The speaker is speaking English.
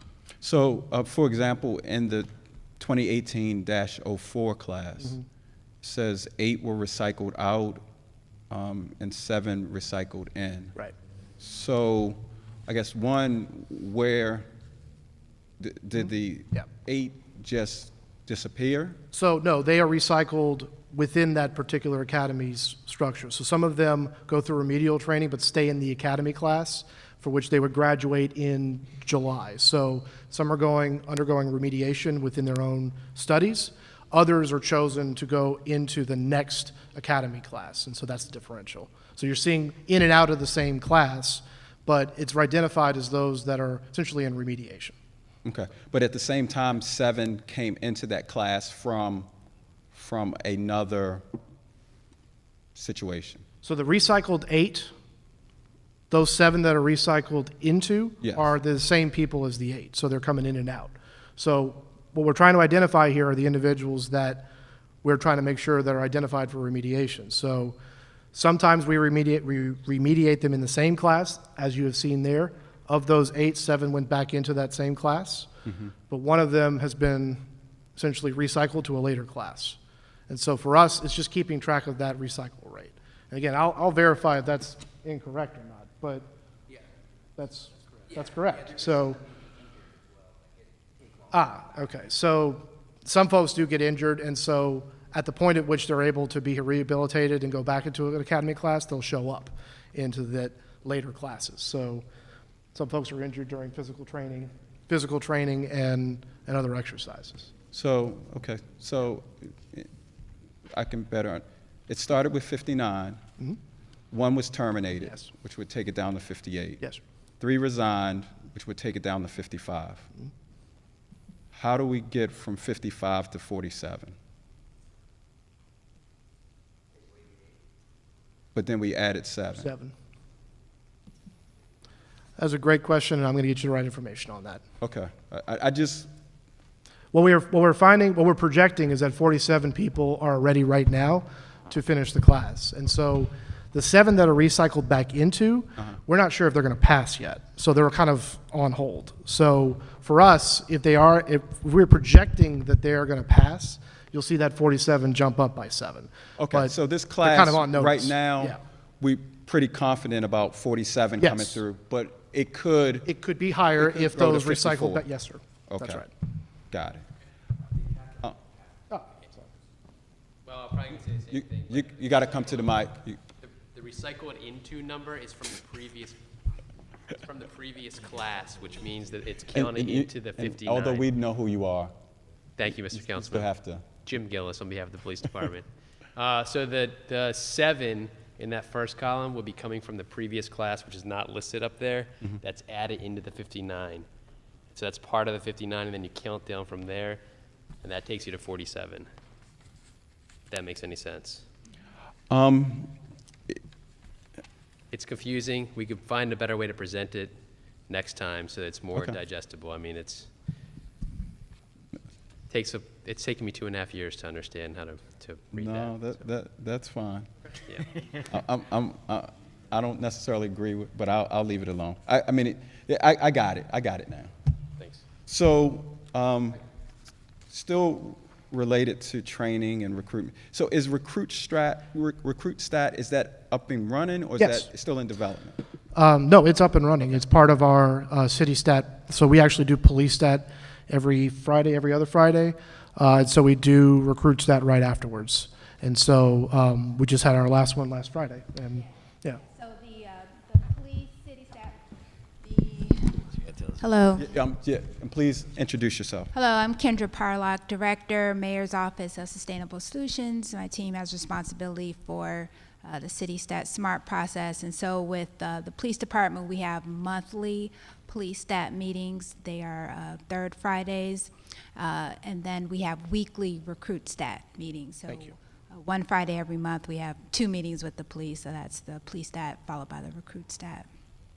So, uh, for example, in the 2018-04 class, says eight were recycled out um, and seven recycled in. Right. So, I guess one, where d- did the Yep. eight just disappear? So, no, they are recycled within that particular academy's structure. So some of them go through remedial training but stay in the academy class for which they would graduate in July. So some are going, undergoing remediation within their own studies. Others are chosen to go into the next academy class, and so that's the differential. So you're seeing in and out of the same class, but it's identified as those that are essentially in remediation. Okay, but at the same time, seven came into that class from, from another situation. So the recycled eight, those seven that are recycled into Yes. are the same people as the eight. So they're coming in and out. So what we're trying to identify here are the individuals that we're trying to make sure that are identified for remediation. So sometimes we remediate, we remediate them in the same class, as you have seen there. Of those eight, seven went back into that same class, but one of them has been essentially recycled to a later class. And so for us, it's just keeping track of that recycle rate. And again, I'll, I'll verify if that's incorrect or not, but that's, that's correct. So, ah, okay. So some folks do get injured, and so at the point at which they're able to be rehabilitated and go back into an academy class, they'll show up into that later classes. So some folks are injured during physical training, physical training and, and other exercises. So, okay, so it- I can better, it started with 59. One was terminated. Yes. Which would take it down to 58. Yes. Three resigned, which would take it down to 55. How do we get from 55 to 47? But then we added seven. Seven. That's a great question, and I'm going to get you the right information on that. Okay, I- I, I just, What we're, what we're finding, what we're projecting is that 47 people are ready right now to finish the class. And so the seven that are recycled back into, Uh-huh. we're not sure if they're going to pass yet. So they're kind of on hold. So for us, if they are, if we're projecting that they are going to pass, you'll see that 47 jump up by seven. okay, But so this they're class. kind of on Right notice. Yeah. now, we pretty confident about 47 coming Yes. through. But it could. It could be higher could if go to those recycled, 54. ba- yes, sir. Okay. That's right. Got it. Oh, Well, I'll probably say the You, same thing. you, you gotta come to the mic. You- The- The recycled into number is from the previous, it's from the previous class, which means that it's and- counting and you- into the and Although we 59. know who you are, Thank you, Mr. you still Councilman. have to, Jim Gillis on behalf of the police department. Uh, So the, the seven in that first column would be coming from the previous class, which is not listed up there. Mm-hmm. That's added into the 59. So that's part of the 59, and then you count down from there, and that takes you to 47. If that makes any sense. um, It's confusing. We could find a better way to present it next time so that it's more Okay. digestible. I mean, it's, takes a, it's taken me two and a half years to understand how to, to read no, that. that, that, that's fine. Yeah. I- I'm, I'm, I- I don't necessarily agree with, but I'll, I'll leave it alone. I, I mean, it- yeah, I, I got it, I got it now. Thanks. So, um, still related to training and recruitment. So is recruit strat, Rec- recruit stat, is that up and running or is Yes. that still in development? Um, no, it's up and running. It's part of our uh, city stat. So we actually do police stat every Friday, every other Friday. Uh, and so we do recruit stat right afterwards. And so um, we just had our last one last Friday. And yeah. So the, uh, the police, city staff, the. Hello. Yeah, um, yeah, and please introduce yourself. Hello, I'm Kendra Parlock, Director, Mayor's Office of Sustainable Solutions. My team has responsibility for uh, the city stat smart process. And so with uh, the police department, we have monthly police stat meetings. They are uh, third Fridays. Uh, And then we have weekly recruit stat meetings. So uh, One Friday every month, we have two meetings with the police. So that's the police stat followed by the recruit stat.